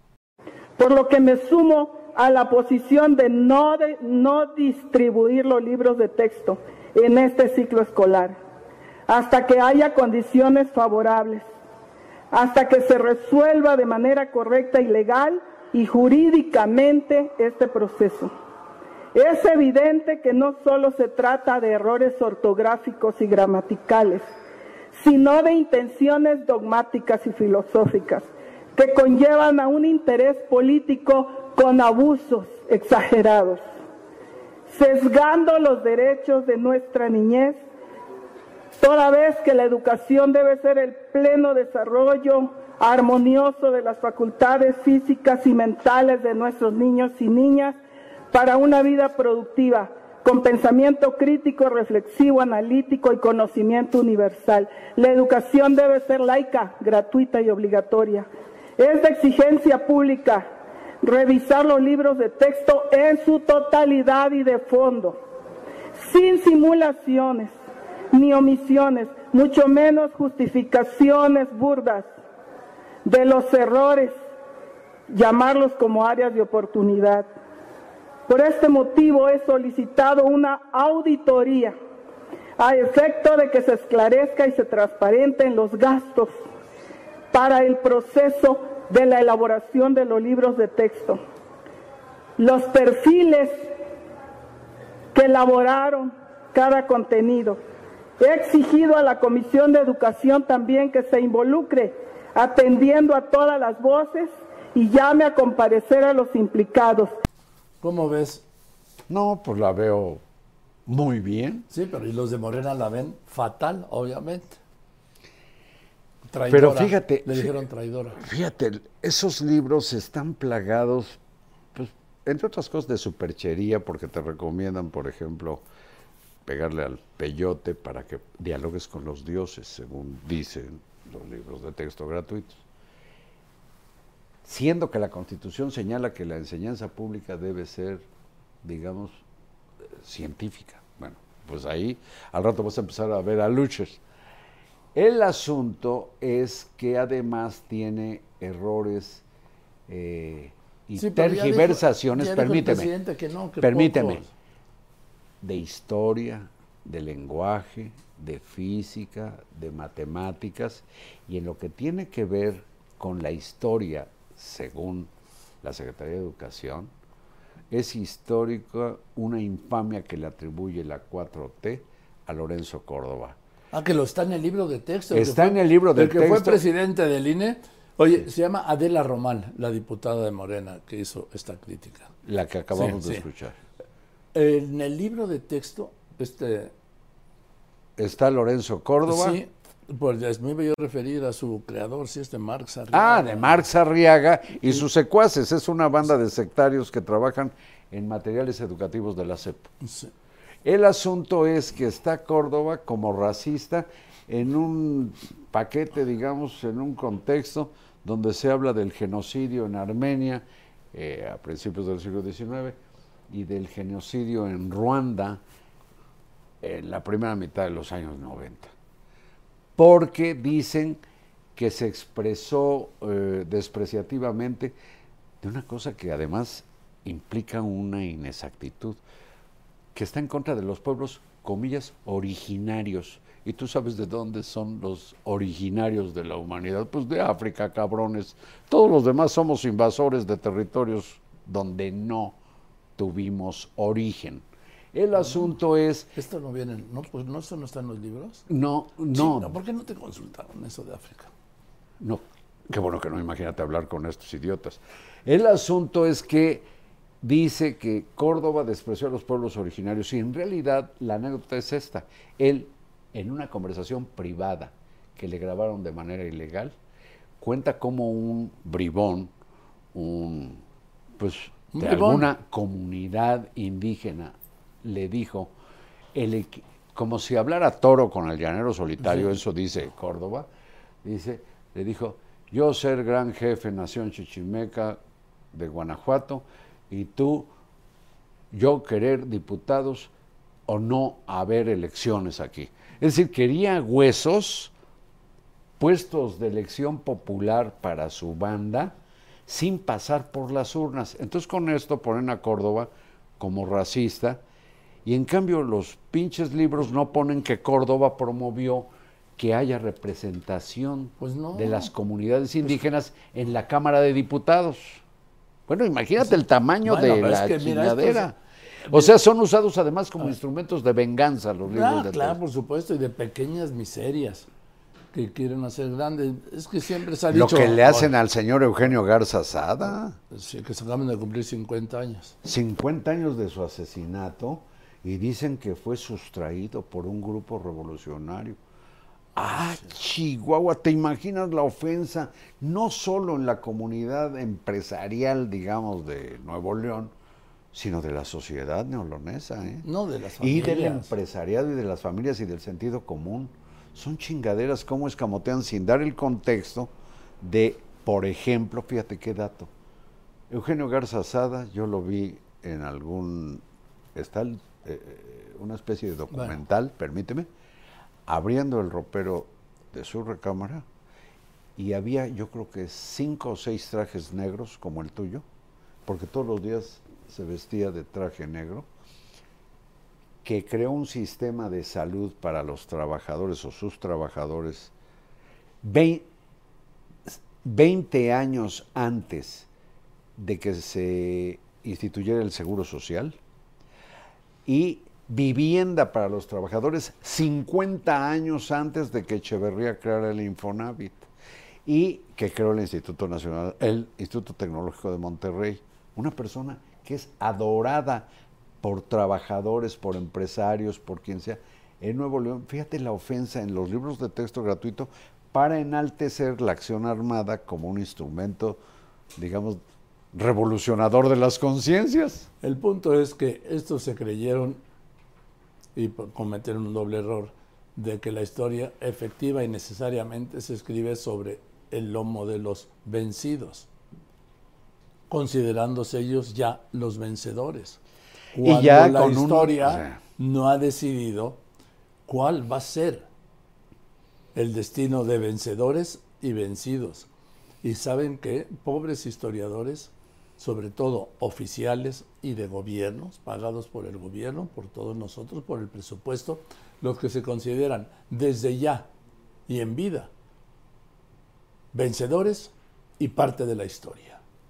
por lo que me sumo a la posición de no, de no distribuir los libros de texto en este ciclo escolar, hasta que haya condiciones favorables, hasta que se resuelva de manera correcta y legal y jurídicamente este proceso. Es evidente que no solo se trata de errores ortográficos y gramaticales, sino de intenciones dogmáticas y filosóficas que conllevan a un interés político con abusos exagerados, sesgando los derechos de nuestra niñez, toda vez que la educación debe ser el pleno desarrollo armonioso de las facultades físicas y mentales de nuestros niños y niñas para una vida productiva, con pensamiento crítico, reflexivo, analítico y conocimiento universal. La educación debe ser laica, gratuita y obligatoria. Es de exigencia pública revisar los libros de texto en su totalidad y de fondo, sin simulaciones ni omisiones, mucho menos justificaciones burdas de los errores, llamarlos como áreas de oportunidad. Por este motivo he solicitado una auditoría a efecto de que se esclarezca y se transparenten los gastos para el proceso de la elaboración de los libros de texto. Los perfiles que elaboraron cada contenido. He exigido a la Comisión de Educación también que se involucre atendiendo a todas las voces y llame a comparecer a los implicados. ¿Cómo ves? No, pues la veo muy bien. Sí, pero y los de Morena la ven fatal, obviamente. Pero Traidora. fíjate, Le dijeron traidora. Fíjate, esos libros están plagados, pues, entre otras cosas, de superchería, porque te recomiendan, por ejemplo, pegarle al peyote para que dialogues con los dioses, según dicen los libros de texto gratuitos. Siendo que la Constitución señala que la enseñanza pública debe ser, digamos, eh, científica. Bueno, pues ahí al rato vas a empezar a ver a luchas. El asunto es que además tiene errores eh, y Sí, pero ya dijo- tergiversaciones, ya dijo el permíteme, presidente que no, que permíteme, pocos. De historia, de lenguaje, de física, de matemáticas, y en lo que tiene que ver con la historia, según la Secretaría de Educación, es histórica una infamia que le atribuye la 4T a Lorenzo Córdoba. Ah, que lo está en el libro de texto. Está fue- en el libro de El que fue texto. presidente del INE. Oye, se llama Adela Román, la diputada de Morena, que hizo esta crítica. La que acabamos Sí, de sí. escuchar. En el libro de texto, este, Está Lorenzo Córdoba. sí, Pues me iba yo a referir a su creador, sí, este Marx Arriaga. Ah, de Marx Arriaga y sus secuaces. Es una banda de sectarios que trabajan en materiales educativos de la CEP. Sí. El asunto es que está Córdoba como racista en un paquete, digamos, en un contexto donde se habla del genocidio en Armenia eh, a principios del siglo XIX y del genocidio en Ruanda en la primera mitad de los años 90. Porque dicen que se expresó eh, despreciativamente de una cosa que además implica una inexactitud, que está en contra de los pueblos, comillas, originarios. Y tú sabes de dónde son los originarios de la humanidad. Pues de África, cabrones. Todos los demás somos invasores de territorios donde no tuvimos origen. El asunto es... Esto no viene, no, pues no, esto no está en los libros. No, Sí, no, ¿Por qué no te consultaron eso de África? no. Qué bueno que no, imagínate hablar con estos idiotas. El asunto es que dice que Córdoba despreció a los pueblos originarios y en realidad la anécdota es esta. Él, en una conversación privada que le grabaron de manera ilegal, cuenta como un bribón, un, pues, de alguna comunidad indígena, le dijo, el como si hablara toro con el llanero solitario, eso dice Córdoba, dice, le dijo, yo ser gran jefe, nación chichimeca de Guanajuato, y tú, yo querer diputados o no haber elecciones aquí. Es decir, quería huesos puestos de elección popular para su banda sin pasar por las urnas. Entonces con esto ponen a Córdoba como racista y en cambio los pinches libros no ponen que Córdoba promovió que haya representación Pues no. de las comunidades indígenas en la Cámara de Diputados. Bueno, imagínate el tamaño Bueno, de es la que chingadera. O sea, son usados además como instrumentos de venganza los libros Ah, de claro, texto. por supuesto, y de pequeñas miserias que quieren hacer grandes. Es que siempre se ha Lo dicho... que le hacen al señor Eugenio Garza Sada. Sí, que se acaban de cumplir 50 años. 50 años de su asesinato y dicen que fue sustraído por un grupo revolucionario. Ah, Chihuahua, ¿te imaginas la ofensa? No solo en la comunidad empresarial, digamos, de Nuevo León, sino de la sociedad neolonesa, ¿eh? No de las Y familias. del empresariado y de las familias y del sentido común. Son chingaderas cómo escamotean sin dar el contexto de, por ejemplo, fíjate qué dato. Eugenio Garza Sada, yo lo vi en algún, está el, eh, una especie de documental, permíteme, abriendo el ropero de su recámara y había yo creo que cinco o seis trajes negros como el tuyo, porque todos los días se vestía de traje negro, que creó un sistema de salud para los trabajadores o sus trabajadores vei- 20 años antes de que se instituyera el Seguro Social y vivienda para los trabajadores 50 años antes de que Echeverría creara el Infonavit y que creó el Instituto Nacional, el Instituto Tecnológico de Monterrey. Una persona que es adorada por trabajadores, por empresarios, por quien sea. En Nuevo León, fíjate la ofensa en los libros de texto gratuito para enaltecer la acción armada como un instrumento, digamos, revolucionador de las conciencias. El punto es que estos se creyeron y cometieron un doble error de que la historia efectiva y necesariamente se escribe sobre el lomo de los vencidos, considerándose ellos ya los vencedores. Y Cuando ya la con un- historia o sea. no ha decidido cuál va a ser el destino de vencedores y vencidos. Y saben que pobres historiadores, sobre todo oficiales y de gobiernos, pagados por el gobierno, por todos nosotros, por el presupuesto, los que se consideran desde ya y en vida vencedores y parte de la historia.